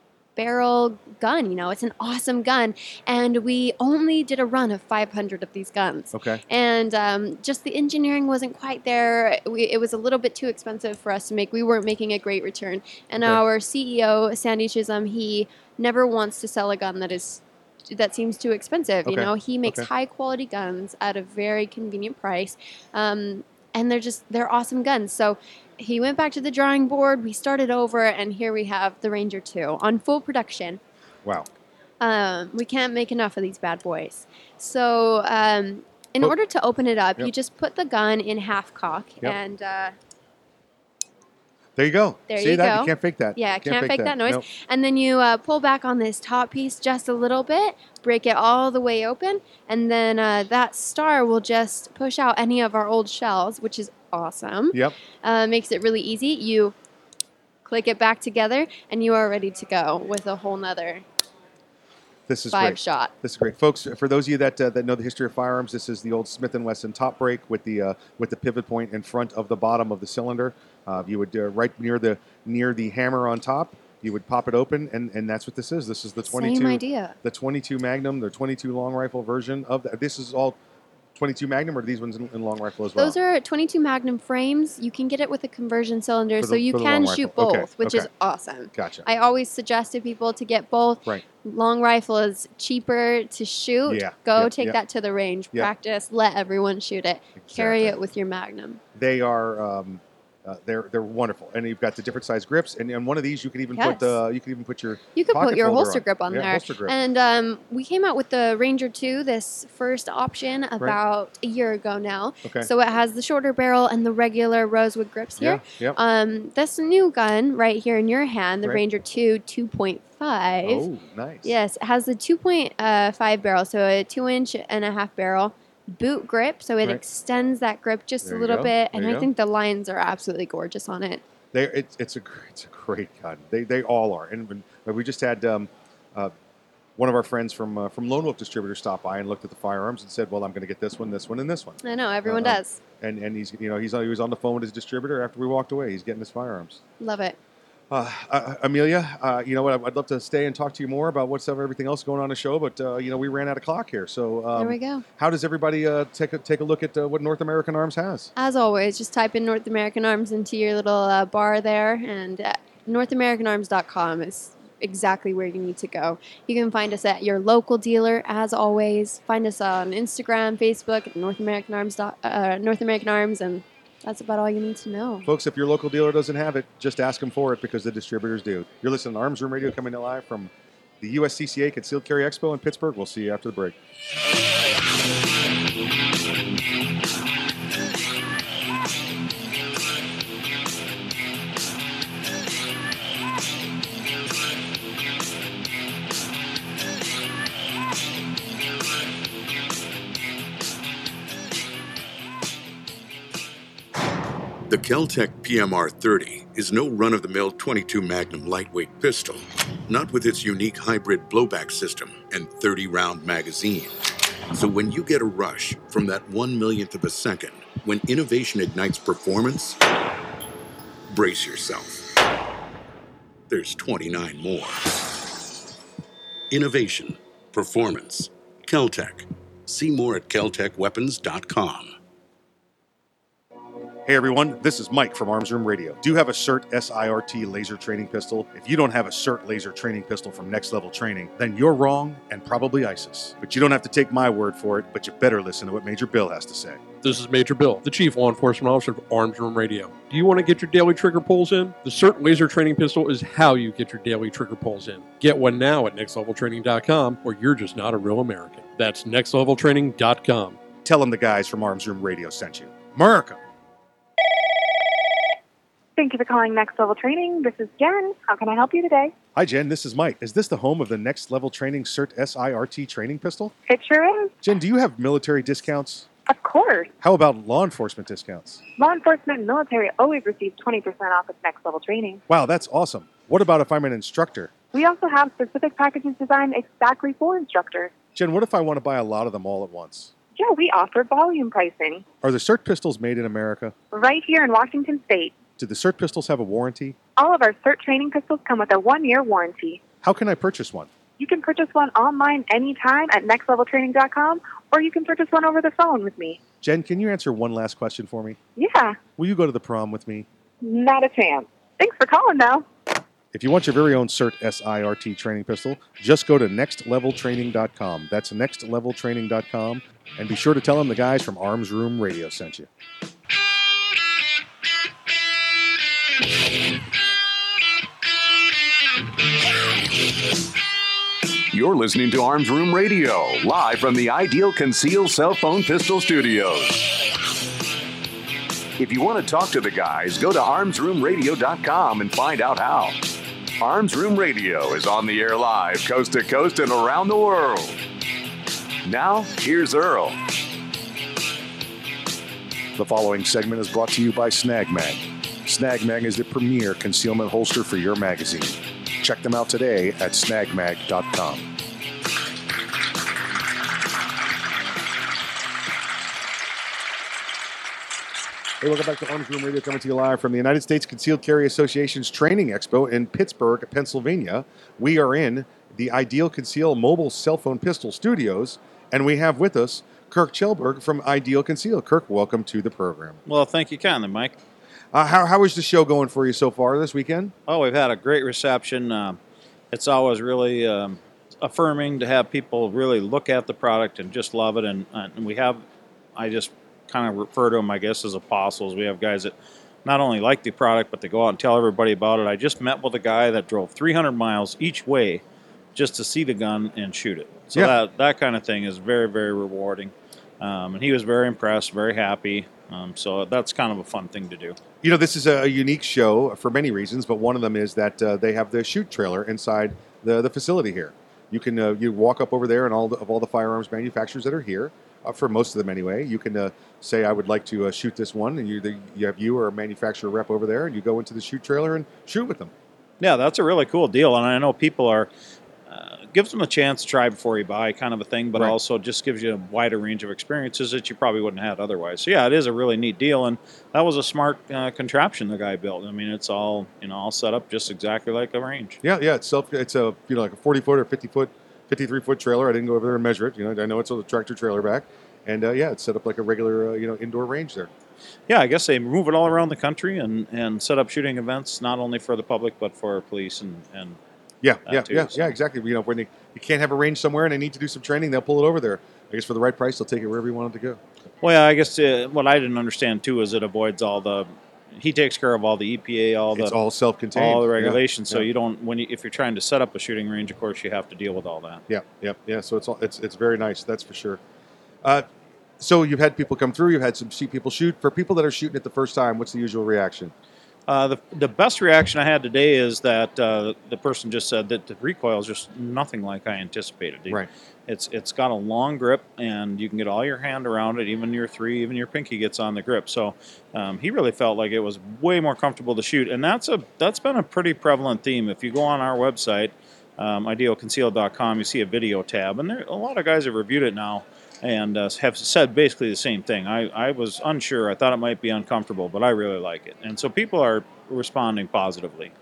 Barrel gun. You know, it's an awesome gun, and we only did a run of 500 of these guns. Okay. And um, just the engineering wasn't quite there. We, it was a little bit too expensive for us to make. We weren't making a great return. And Okay. our CEO, Sandy Chisholm, he never wants to sell a gun that is that seems too expensive. Okay. You know, he makes Okay. high quality guns at a very convenient price, um, and they're just they're awesome guns. So he went back to the drawing board. We started over, and here we have the Ranger 2 on full production. Wow. Um, we can't make enough of these bad boys. So, um, in order to open it up, you just put the gun in half cock, Yep. and uh, There you go. there See you that? go. You can't fake that. Yeah, I can't, fake, that, noise. Nope. And then you uh, pull back on this top piece just a little bit, break it all the way open, and then uh, that star will just push out any of our old shells, which is awesome. Yep. Uh, makes it really easy. You click it back together, and you are ready to go with a whole nother This is five great. shot. This is great, folks. For those of you that uh, that know the history of firearms, this is the old Smith and Wesson top break with the uh, with the pivot point in front of the bottom of the cylinder. Uh, you would uh, right near the near the hammer on top. You would pop it open, and, and that's what this is. This is the Same 22 idea. the 22 Magnum, the 22 long rifle version of that. This is all 22 Magnum, or are these ones in, in long rifle as well? Those are 22 Magnum frames. You can get it with a conversion cylinder, For so you can shoot rifle. both, Okay, which okay. is awesome. Gotcha. I always suggest to people to get both. Right. Long rifle is cheaper to shoot. Yeah, Go yeah, take yeah. that to the range, Yeah. practice, let everyone shoot it. Carry it with your Magnum. they are um, uh, they're they're wonderful, and you've got the different size grips, and, and one of these you could even Yes. put uh, you could even put your You could put your holster grip on Yeah, there. holster grip. And um, we came out with the Ranger 2, this first option, about a year ago now. Okay. So it has the shorter barrel and the regular rosewood grips here. Yeah, yep. Um, this new gun right here in your hand, the Right. Ranger 2 2.5. oh, nice. Yes, it has the 2.5 barrel, so a two inch and a half barrel boot grip, so it Right. extends that grip just There a little bit, and I go. think the lines are absolutely gorgeous on it. They it's it's a it's a great gun. They they all are. And we just had um, uh, one of our friends from uh, from Lone Wolf Distributor stop by and looked at the firearms and said, "Well, I'm going to get this one, this one, and this one." I know everyone Uh, does. And and he's you know he's he was on the phone with his distributor after we walked away. He's getting his firearms. Love it. Uh, uh, Amelia, uh, you know what? I'd love to stay and talk to you more about what's everything else going on the show, but uh, you know we ran out of clock here. So um, There we go. How does everybody uh, take a take a look at uh, what North American Arms has? As always, just type in North American Arms into your little uh, bar there, and uh, NorthAmericanArms.com is exactly where you need to go. You can find us at your local dealer, as always. Find us on Instagram, Facebook, North American Arms, uh, North American Arms, and that's about all you need to know. Folks, if your local dealer doesn't have it, just ask them for it because the distributors do. You're listening to Arms Room Radio coming in live from the USCCA Concealed Carry Expo in Pittsburgh. We'll see you after the break. The Keltec PMR 30 is no run of the mill 22 Magnum lightweight pistol, not with its unique hybrid blowback system and 30 round magazine. So when you get a rush from that one millionth of a second, when innovation ignites performance, brace yourself. There's 29 more. Innovation, performance, Keltec. See more at keltecweapons.com. Hey everyone, this is Mike from Arms Room Radio. Do you have a CERT SIRT laser training pistol? If you don't have a SIRT laser training pistol from Next Level Training, then you're wrong and probably ISIS. But you don't have to take my word for it, but you better listen to what Major Bill has to say. This is Major Bill, the Chief Law Enforcement Officer of Arms Room Radio. Do you want to get your daily trigger pulls in? The SIRT laser training pistol is how you get your daily trigger pulls in. Get one now at nextleveltraining.com or you're just not a real American. That's nextleveltraining.com. Tell them the guys from Arms Room Radio sent you. America! Thank you for calling Next Level Training. This is Jen. How can I help you today? Hi Jen, this is Mike. Is this the home of the Next Level Training CERT SIRT training pistol? It sure is. Jen, do you have military discounts? Of course. How about law enforcement discounts? Law enforcement and military always receive 20% off with Next Level Training. Wow, that's awesome. What about if I'm an instructor? We also have specific packages designed exactly for instructors. Jen, what if I want to buy a lot of them all at once? Yeah, we offer volume pricing Are the SIRT pistols made in America? right here in Washington State. Do the SIRT pistols have a warranty? All of our SIRT training pistols come with a one year warranty. How can I purchase one? You can purchase one online anytime at nextleveltraining.com or you can purchase one over the phone with me. Jen, can you answer one last question for me? Yeah, Will you go to the prom with me? not a chance. Thanks for calling, though. If you want your very own CERT SIRT training pistol, just go to nextleveltraining.com. That's nextleveltraining.com. And be sure to tell them the guys from Arms Room Radio sent you. You're listening to Arms Room Radio, live from the Ideal Conceal Cell Phone Pistol Studios. If you want to talk to the guys, go to armsroomradio.com and find out how. Arms Room Radio is on the air live, coast to coast and around the world. Now, here's Earl. The following segment is brought to you by Snag Mag. Snag Mag is the premier concealment holster for your magazine. Check them out today at snagmag.com. Hey, welcome back to Arms Room Radio, coming to you live from the United States Concealed Carry Association's Training Expo in Pittsburgh, Pennsylvania. We are in the Ideal Conceal mobile cell phone pistol studios, and we have with us Kirk Kjellberg from Ideal Conceal. Kirk, welcome to the program. Well, thank you kindly, Mike. Uh, how, how is the show going for you so far this weekend? Oh, we've had a great reception. Um, it's always really um, affirming to have people really look at the product and just love it. And, and we have, I just kind of refer to them, I guess, as apostles. We have guys that not only like the product, but they go out and tell everybody about it. I just met with a guy that drove 300 miles each way just to see the gun and shoot it. So Yeah. that, that kind of thing is very, very rewarding. Um, and he was very impressed, very happy. Um, so that's kind of a fun thing to do. You know, this is a unique show for many reasons, but one of them is that uh, they have the shoot trailer inside the, the facility here. You can uh, you walk up over there and all the, of all the firearms manufacturers that are here, uh, for most of them anyway. You can uh, say, "I would like to uh, shoot this one," and you the, you have you or a manufacturer rep over there, and you go into the shoot trailer and shoot with them. Yeah, that's a really cool deal, and I know people are gives them a chance to try before you buy, kind of a thing, but Right. also just gives you a wider range of experiences that you probably wouldn't have had otherwise. So yeah, it is a really neat deal, and that was a smart uh, contraption the guy built. I mean, it's all you know, all set up just exactly like a range. Yeah, yeah. It's self. It's a you know like a forty foot or fifty foot, fifty three foot trailer. I didn't go over there and measure it. You know, I know it's a tractor trailer back, and uh, yeah, it's set up like a regular uh, you know indoor range there. Yeah, I guess they move it all around the country and, and set up shooting events not only for the public but for police and and Yeah, that yeah, too, yeah, so. yeah, exactly. You know, when they, you can't have a range somewhere and they need to do some training, they'll pull it over there. I guess for the right price, they'll take it wherever you want it to go. Well, yeah, I guess uh, what I didn't understand too is it avoids all the. He takes care of all the EPA, all the It's all self-contained. all the Yeah, regulations. So yeah. you don't when you, if you're trying to set up a shooting range, of course you have to deal with all that. Yeah, yeah, yeah. So it's all, it's it's very nice. That's for sure. Uh, so you've had people come through. You've had some see people shoot. For people that are shooting it the first time, what's the usual reaction? Uh, the the best reaction I had today is that uh, the person just said that the recoil is just nothing like I anticipated. Right. It's it's got a long grip, and you can get all your hand around it. Even your three, even your pinky gets on the grip. So um, he really felt like it was way more comfortable to shoot, and that's a that's been a pretty prevalent theme. If you go on our website, um, idealconcealed.com, you see a video tab, and there a lot of guys have reviewed it now and uh, have said basically the same thing. I, I was unsure. I thought it might be uncomfortable, but I really like it, and so people are responding positively.